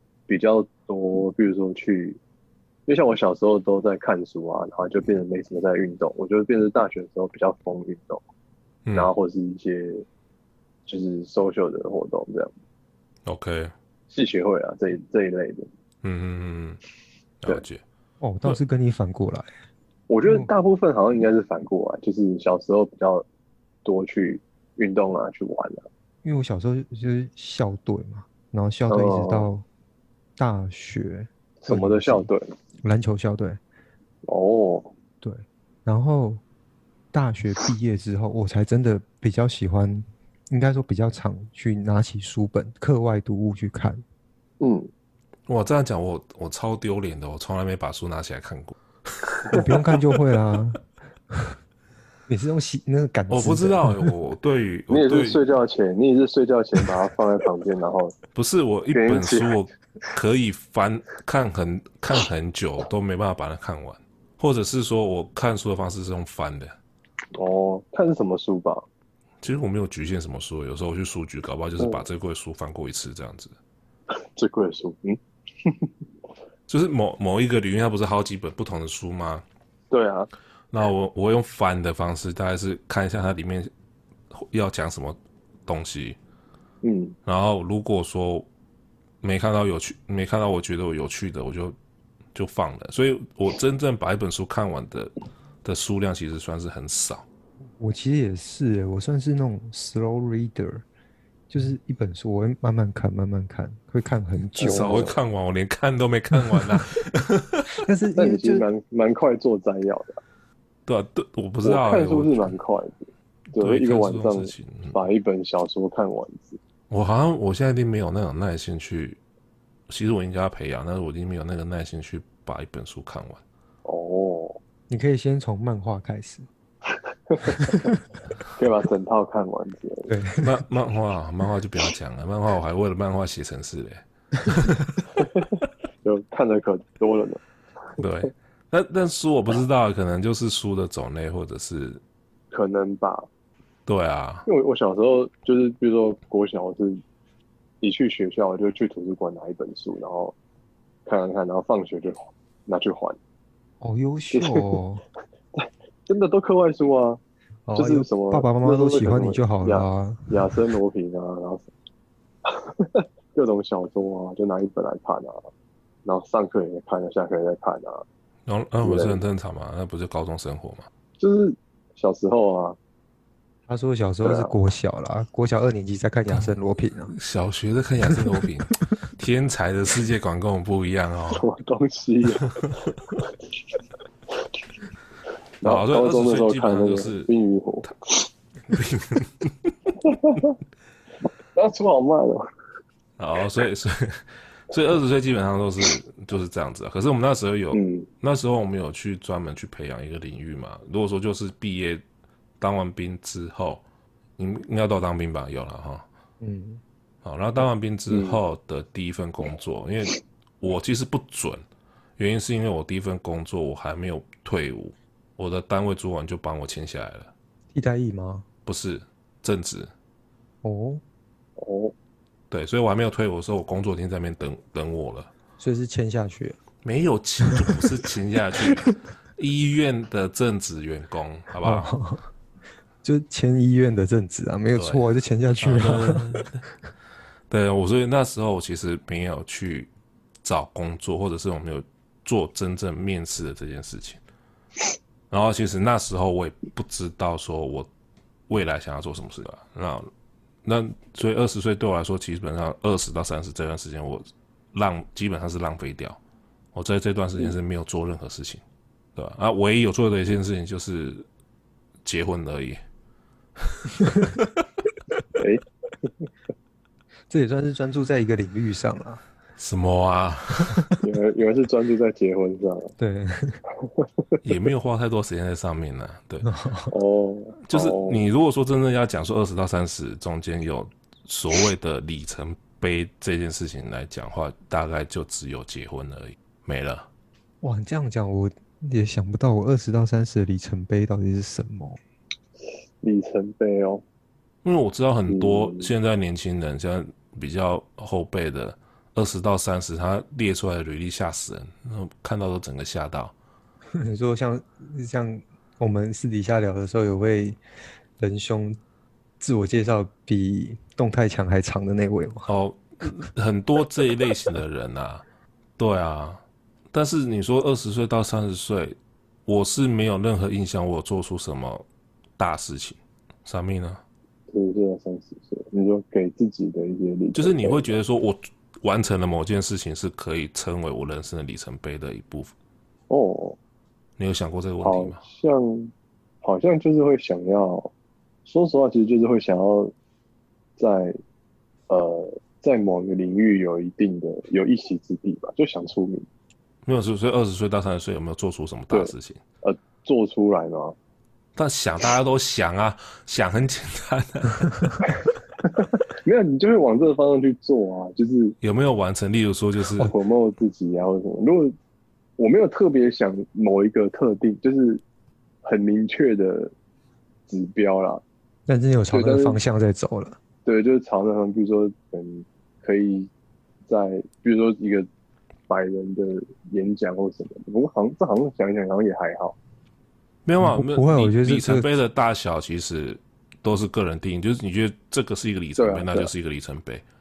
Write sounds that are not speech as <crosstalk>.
比较多，比如说去，因为像我小时候都在看书啊，然后就变得没什么在运动。我就变成大学的时候比较疯运动，嗯然后或是一些就是 social 的活动这样， ，OK，嗯系学会啊这一这一类的。嗯嗯嗯嗯，对了解。哦，我倒是跟你反过来，我觉得大部分好像应该是反过来，就是小时候比较多去运动啊，去玩啊。因为我小时候就是校队嘛，然后校队一直哦到大学什么的校队篮球校队，哦，对，然后大学毕业之后，我才真的比较喜欢，应该说比较常去拿起书本、课外读物去 <laughs> 看。嗯，哇，这样讲我我超丢脸的，我从来没把书拿起来看过。你不用看就会啦，你是用吸那个感知的，我不知道，我对 <laughs> 于我你也哦对是于睡觉前，你也是睡觉前把它放在旁边，然后 <laughs> 不是我一原本因书是我可以翻看很看很久都没办法把它看完，或者是说我看书的方式是用翻的。哦，看是什么书吧。其实我没有局限什么书，有时候我去书局，搞不好嗯就是把这柜书翻过一次这样子。最贵的书，嗯，就是某某一个领域，它不是好几本不同的书吗？对啊，那我我用翻的方式，大概是看一下它里面要讲什么东西。嗯，然后如果说没看到有趣，没看到我觉得我有趣的，我就就放了。所以我真正把一本书看完的的数量其实算是很少。我其实也是欸，我算是那种 slow reader，就是一本书，我会慢慢看，慢慢看，会看很至。久少会看完，我连看都没看完 <laughs> 啊。但是因但你为其就实蛮蛮快做摘要的啊、对啊，对，我不知道我欸、看书我是蛮快的，对一个看晚书这上种事情嗯把一本小说看完一次。我好像我现在已经没有那种耐心去，其实我应该要培养，但是我已经没有那个耐心去把一本书看完。哦，你可以先从漫画开始，可以把整套看完之类的。对，漫漫画，啊漫画就不要讲了，漫画我还为了漫画写程式嘞。就看的可多了呢。对，但但书我不知道，可能就是书的种类，或者是可能吧，对啊，因为我我小时候就是，比如说国小，我是一去学校我就去图书馆拿一本书，然后看看看，然后放学就拿去还。好优秀 <laughs> 哦！真的都课外书啊，哦就是有什么爸爸妈妈都喜欢你就好了啊。亚森罗平啊，然后各种小说啊，就拿一本来看啊，然后上课也在看啊，下课也在看啊，然后那不是很正常嘛？那不就高中生活嘛？就是小时候啊， <laughs> 他说小时候是国小啦，国小二年级在看亚森罗品啊。嗯小学的看雅思罗平，天才的世界观跟我们不一样哦。什么东西、啊。然后 <laughs> 哦所以高中的时候20岁基本看上那个就《是冰与火》， <laughs> 然后出好慢哦。哦，所以所以所以二十岁基本上都是就是这样子啊。可是我们那时候有，嗯，那时候我们有去专门去培养一个领域嘛。如果说就是毕业当完兵之后，你们应该都有当兵吧？有了哈。嗯，好，然后当完兵之后的第一份工作，因为我其实不准，原因是因为我第一份工作我还没有退伍，我的单位主管就帮我签下来了，替代役吗？不是正职。哦，哦，对，所以我还没有退伍的时候，我工作已经在那边等等我了。所以是签下去。没有请就不是请下去， <laughs> 医院的正职员工，好不好？哦， <laughs> 就签医院的正职啊，没有错啊，就签下去了。对，我所以那时候我其实没有去找工作，或者是我没有做真正面试的这件事情。然后其实那时候我也不知道说我未来想要做什么事啊。那那所以二十岁对我来说，基本上二十到三十这段时间，我浪基本上是浪费掉。我在这段时间是没有做任何事情，对吧？啊，唯一有做的一件事情就是结婚而已。哎， <laughs> 这也算是专注在一个领域上了。什么啊？ <laughs> 有人有人是专注在结婚上啊对，也没有花太多时间在上面呢、对，哦，就是哦你如果说真正要讲说二十到三十中间有所谓的里程碑这件事情来讲话，大概就只有结婚而已，没了。哇，你这样讲我也想不到，我二十到三十的里程碑到底是什么？里程碑哦，因为我知道很多嗯现在年轻人，现在比较后辈的二十到三十，他列出来的履历吓死人，然后看到都整个吓到。 <laughs> 你说像像我们私底下聊的时候，有位仁兄自我介绍比动态墙还长的那位吗？哦，很多这一类型的人啊， <laughs> 对啊。但是你说二十岁到三十岁，我是没有任何印象，我有做出什么大事情。啥命呢？就是现在三十岁，你就给自己的一些里程碑，就是你会觉得说我完成了某件事情，是可以称为我人生的里程碑的一部分。哦，你有想过这个问好题吗？像好像就是会想要，说实话，其实就是会想要在呃在某个领域有一定的有一席之地吧，就想出名，没有，所以所以二十岁到三十岁有没有做出什么大事情？呃，做出来嘛，但想大家都想啊，想很简单、啊，没有，你就会往这个方向去做啊，就是有没有完成？例如说，就是、 promote 自己啊，或者什么。如果我没有特别想某一个特定，就是很明确的指标啦，但是你有朝对那但个是方向在走了。对，就是朝那方，比如说，嗯，可以在，比如说一个百人的演讲或什么的。不过好像这好像想一想，好像也还好。没有啊，不没有不会里我觉得里这程个碑的大小其实都是个人定义，就是你觉得这个是一个里程对碑，啊那对啊就是一个里程碑。